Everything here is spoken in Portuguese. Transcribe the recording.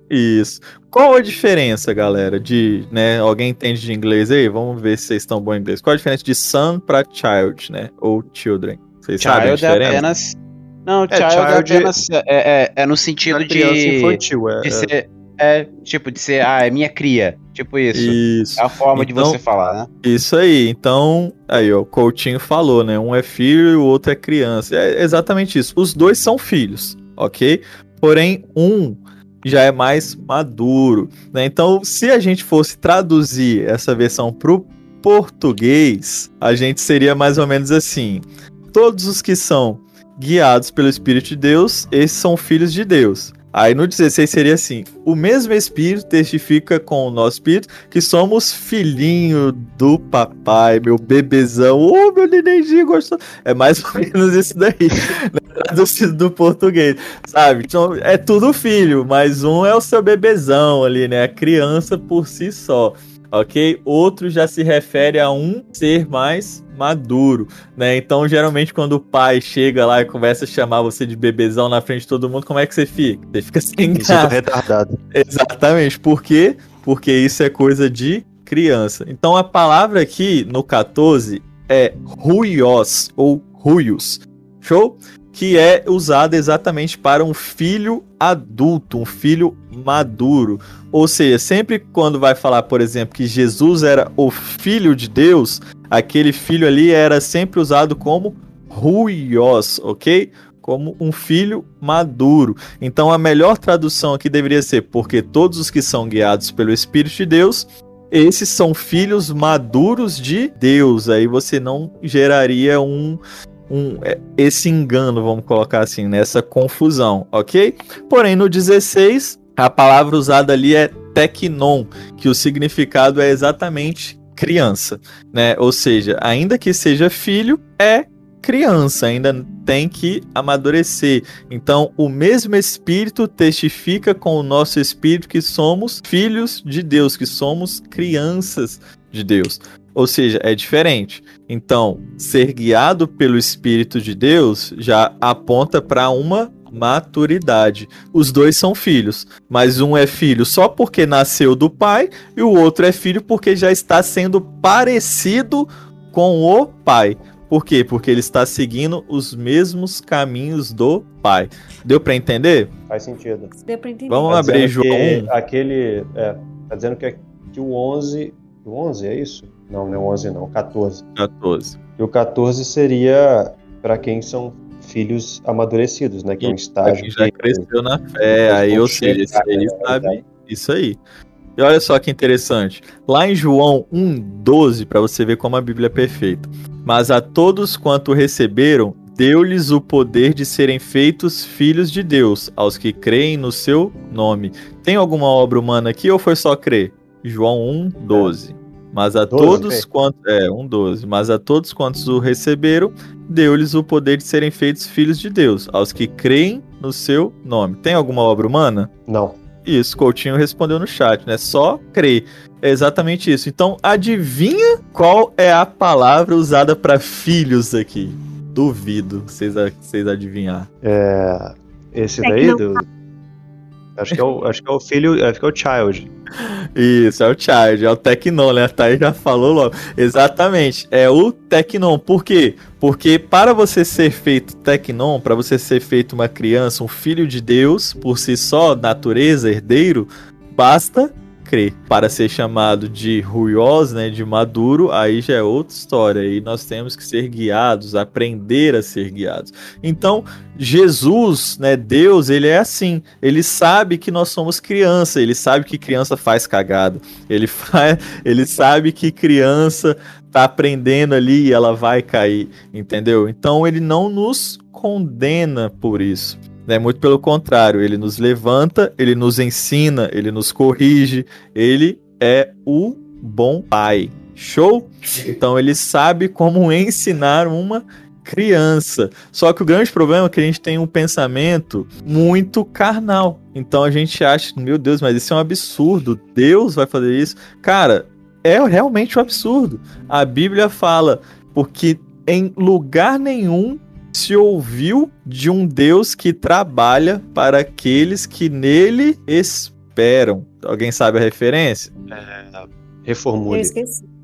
Isso. Qual a diferença, galera, de, né, alguém entende de inglês aí? Vamos ver se vocês estão bom em inglês. Qual a diferença de son pra child, né? Ou children? Vocês sabem a Child é diferença? apenas. Não, child, child é apenas. É, é, é no sentido criança de. infantil, é, de é. ser. É, tipo, de ser. Ah, é minha cria. Tipo isso. Isso. É a forma de Então- você falar, né? Isso aí. Então, aí, ó, o Coutinho falou, né? Um é filho e o outro é criança. É exatamente isso. Os dois são filhos, ok? Porém, um já é mais maduro, né? Então, se a gente fosse traduzir essa versão pro português, a gente seria mais ou menos assim: todos os que são guiados pelo Espírito de Deus, esses são filhos de Deus. Aí no 16 seria assim: o mesmo Espírito testifica com o nosso Espírito que somos filhinho do papai, meu bebezão. Ô, meu nenenzinho gostou. É mais ou menos isso daí, né? traduzido do português, sabe? Então, é tudo filho, mas um é o seu bebezão ali, né? A criança por si só, ok? Outro já se refere a um ser mais maduro, né? Então, geralmente, quando o pai chega lá e começa a chamar você de bebezão na frente de todo mundo, como é que você fica? Você fica sem graça. retardado. Exatamente. Por quê? Porque isso é coisa de criança. Então a palavra aqui no 14 é ruios ou ruios. Show? Que é usada exatamente para um filho adulto, um filho maduro. Ou seja, sempre quando vai falar, por exemplo, que Jesus era o filho de Deus, aquele filho ali era sempre usado como ruios, ok? Como um filho maduro. Então a melhor tradução aqui deveria ser: porque todos os que são guiados pelo Espírito de Deus, esses são filhos maduros de Deus. Aí você não geraria um, um é, esse engano, vamos colocar assim, nessa confusão, ok? Porém, no 16, a palavra usada ali é teknon, que o significado é exatamente criança, né? Ou seja, ainda que seja filho, é criança, ainda tem que amadurecer. Então, o mesmo Espírito testifica com o nosso Espírito que somos filhos de Deus, que somos crianças de Deus. Ou seja, é diferente. Então, ser guiado pelo Espírito de Deus já aponta para uma maturidade. Os dois são filhos, mas um é filho só porque nasceu do pai e o outro é filho porque já está sendo parecido com o pai. Por quê? Porque ele está seguindo os mesmos caminhos do pai. Deu para entender? Faz sentido. Deu pra entender. Vamos Tá abrir João que 1. Aquele. É, tá dizendo que, que o 11. O 11 é isso? Não, não é o 11, não. O 14. 14. E o 14 seria para quem são filhos amadurecidos, né? Que é um estágio. quem já que- cresceu na fé, aí, ou seja, esse aí sabe isso aí. E olha só que interessante. Lá em João 1,12, para você ver como a Bíblia é perfeita. Mas a todos quanto receberam, deu-lhes o poder de serem feitos filhos de Deus, aos que creem no seu nome. Tem alguma obra humana aqui ou foi só crer? João 1,12. Mas a 12, todos quantos. É, 1,12. Mas a todos quantos o receberam, deu-lhes o poder de serem feitos filhos de Deus, aos que creem no seu nome. Tem alguma obra humana? Não. Isso, Coutinho respondeu no chat, né? Só crer. É exatamente isso. Então, adivinha qual é a palavra usada para filhos aqui? Duvido vocês, a- vocês adivinhar. É, esse É daí do. Acho que é o, acho que é o filho, acho que é o Child. Isso, é o Child, é o Tecnon, né? A Thaís já falou logo. Exatamente, é o Tecnon. Por quê? Porque para você ser feito Tecnon, para você ser feito uma criança, um filho de Deus, por si só, natureza, herdeiro, basta crer. Para ser chamado de ruios, né, de maduro, aí já é outra história. E nós temos que ser guiados, aprender a ser guiados. Então, Jesus, né, Deus, ele é assim. Ele sabe que nós somos criança, ele sabe que criança faz cagada. Ele faz, ele sabe que criança tá aprendendo ali e ela vai cair, entendeu? Então ele não nos condena por isso. Né? Muito pelo contrário, ele nos levanta, ele nos ensina, ele nos corrige, ele é o bom pai. Show? Então ele sabe como ensinar uma criança. Só que o grande problema é que a gente tem um pensamento muito carnal. Então a gente acha, meu Deus, mas isso é um absurdo. Deus vai fazer isso. Cara, é realmente um absurdo. A Bíblia fala, porque em lugar nenhum se ouviu de um Deus que trabalha para aqueles que nele esperam. Alguém sabe a referência? É, reformule. Eu esqueci.